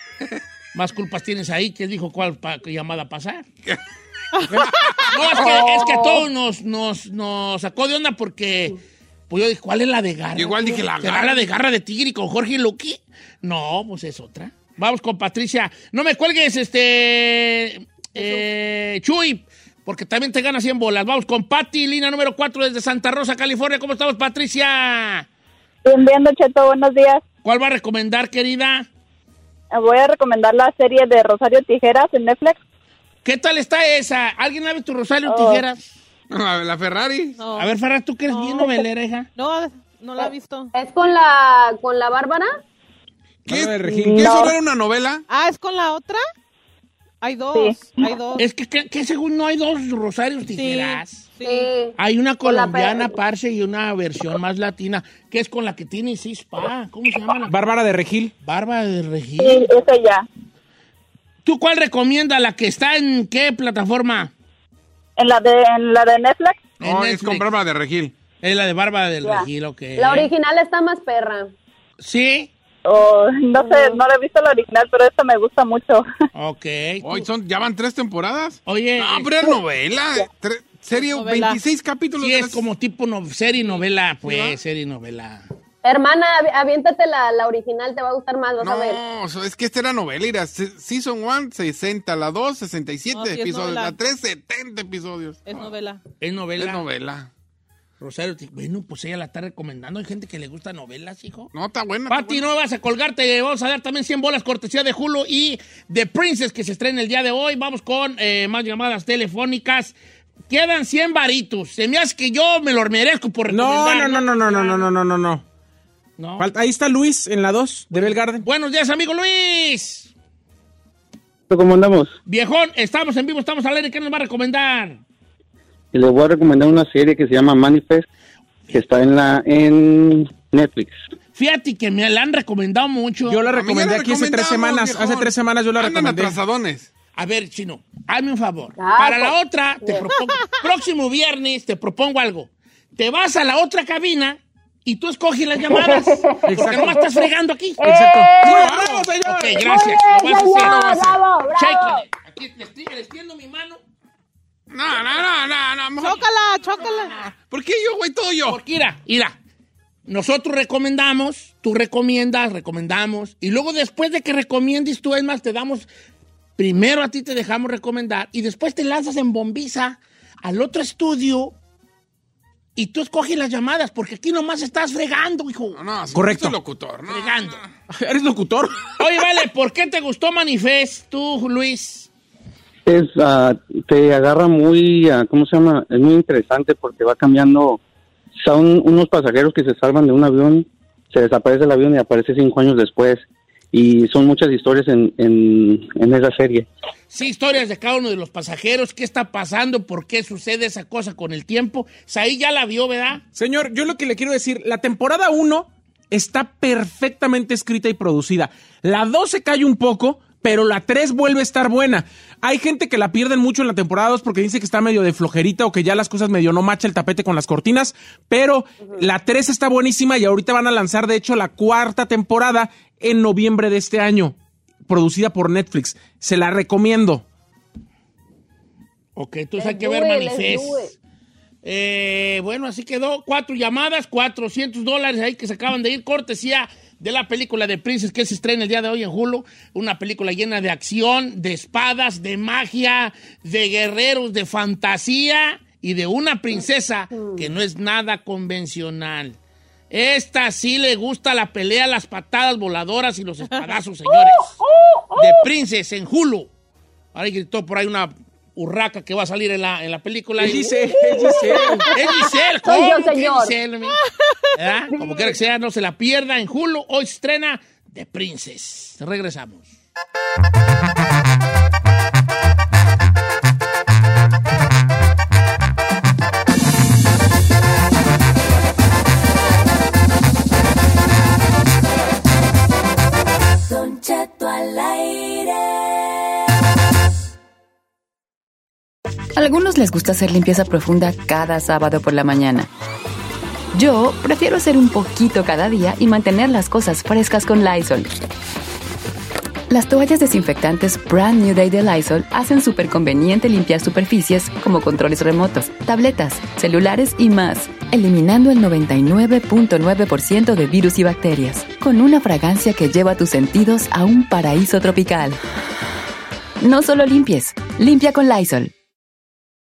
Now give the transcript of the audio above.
más culpas tienes ahí que él dijo cuál pa- llamada pasar. No, es que, es que Oh. todo nos, nos, nos sacó de onda porque pues yo dije, ¿cuál es la de garra? Igual dije, la ¿Será garra. la de garra de tigre con Jorge Luqui? No, pues es otra. Vamos con Patricia. No me cuelgues, este. eh, Chuy, porque también te gana 100 bolas. Vamos con Pati, línea número 4 desde Santa Rosa, California. ¿Cómo estamos, Patricia? Bien, bien, Don Cheto, buenos días. ¿Cuál va a recomendar, querida? Voy a recomendar la serie de Rosario Tijeras en Netflix. ¿Qué tal está esa? ¿Alguien ha visto Rosario Oh. Tijeras? La Ferrari. No. A ver, Ferrari, ¿tú que eres bien novelera, hija? No, no la he visto. ¿Es con la, con la Bárbara? ¿Qué, Regil. ¿qué, eso No. no era una novela? Ah, ¿es con la otra? Hay dos, hay dos. Es que, que- que según no hay dos Rosarios Tijeras. Sí. Hay una Con la colombiana, pe- parce, y una versión más latina, que es con la que tiene Cispa. ¿Cómo se llama? la- Bárbara de Regil. Bárbara de Regil. Sí, esa ya. ¿Tú cuál recomiendas? ¿La que está en qué plataforma? En la de, en la de Netflix. No, es con Bárbara de Regil. Es la de Bárbara del Ya. Regil, ok. La original está más perra. ¿Sí? o no sé, no la he visto la original, pero esta me gusta mucho. Ok. Hoy son, ¿Ya van tres temporadas? Oye. No, pero es novela. Tre- serie, 26 capítulos. Sí, es como tipo no- serie y novela, pues, serie y novela. Hermana, avi- aviéntate la, la original, te va a gustar más, vas a ver. No, o sea, es que esta era novela. Mira, se- Season 1, 60. La 2, 67 No, sí es episodios. novela. La 3, 70 episodios. Es novela. Es novela. Es novela. Rosario, te- bueno, pues ella la está recomendando. Hay gente que le gusta novelas, hijo. No, está buena. Pati, no vas a colgarte. Vamos a dar también 100 bolas cortesía de Hulu y de Princess que se estrena el día de hoy. Vamos con eh, más llamadas telefónicas. Quedan 100 varitos. Se me hace que yo me lo merezco por No, no, recomendar. no, no, no, no, no, no, no, no, no. No. Falta- ahí está Luis en la 2 de Belgarden. Buenos días, amigo Luis. ¿Cómo andamos? Viejón, estamos en vivo, estamos al aire. ¿Qué nos va a recomendar? Y les voy a recomendar una serie que se llama Manifest, que está en la en Netflix. Fíjate que me la han recomendado mucho. Yo la recomendé aquí hace tres semanas. Hace tres semanas yo la recomendé. A ver, Chino, hazme un favor. Ah, Para pues. la otra, te propongo, próximo viernes te propongo algo. Te vas a la otra cabina y tú escoges las llamadas. Porque Exacto. no estás fregando aquí. Exacto. ¡Eh! ¡Sí, bravo, señor! Ok, gracias. Muy bien, Lo vas a hacer, lo vas a hacer. bravo, bravo. Chécale. Aquí le estoy- le extiendo mi mano. No, no, no, no, no. mejor- Chócala, chócala. ¿Por qué yo, güey? Todo yo. Porque mira, mira, nosotros recomendamos, tú recomiendas, recomendamos, y luego después de que recomiendes tú, es más, te damos, primero a ti te dejamos recomendar, y después te lanzas en bombiza al otro estudio y tú escoges las llamadas, porque aquí nomás estás fregando, hijo. No, Correcto. soy locutor, ¿no? Fregando. ¿Eres locutor? Oye, vale, ¿por qué te gustó Manifest tú, Luis? Es, ah, te agarra muy, ah, ¿cómo se llama? Es muy interesante porque va cambiando. Son unos pasajeros que se salvan de un avión, se desaparece el avión y aparece cinco años después. Y son muchas historias en, en, en esa serie. Sí, historias de cada uno de los pasajeros, qué está pasando, por qué sucede esa cosa con el tiempo. Saí ya la vio, ¿verdad? Señor, yo lo que le quiero decir, la temporada 1 está perfectamente escrita y producida. La 2 se cae un poco, pero la 3 vuelve a estar buena. Hay gente que la pierden mucho en la temporada 2 porque dice que está medio de flojerita o que ya las cosas medio no macha el tapete con las cortinas, pero la 3 está buenísima y ahorita van a lanzar de hecho la cuarta temporada en noviembre de este año, producida por Netflix. Se la recomiendo. Ok, entonces hay Let's que do ver it, manifest. let's Eh, bueno, así quedó. Cuatro llamadas, 400 dólares ahí que se acaban de ir. Cortesía de la película de Princess que se estrena el día de hoy en Hulu. Una película llena de acción, de espadas, de magia, de guerreros, de fantasía y de una princesa que no es nada convencional. Esta sí le gusta la pelea, las patadas voladoras y los espadazos, señores. Oh, De Princess en Hulu. Ahí gritó por ahí una urraca que va a salir en la, en la película. Es Y- Giselle, es Giselle. Es Giselle, Soy yo, ¿cómo que señor. Giselle, mi? ¿Verdad? Como quiera que sea, no se la pierda. En Hulu hoy se estrena The Princess. Regresamos. Don Cheto al aire. Algunos les gusta hacer limpieza profunda cada sábado por la mañana. Yo prefiero hacer un poquito cada día y mantener las cosas frescas con Lysol. Las toallas desinfectantes Brand New Day de Lysol hacen súper conveniente limpiar superficies como controles remotos, tabletas, celulares y más, eliminando el 99.9% de virus y bacterias, con una fragancia que lleva tus sentidos a un paraíso tropical. No solo limpies, limpia con Lysol.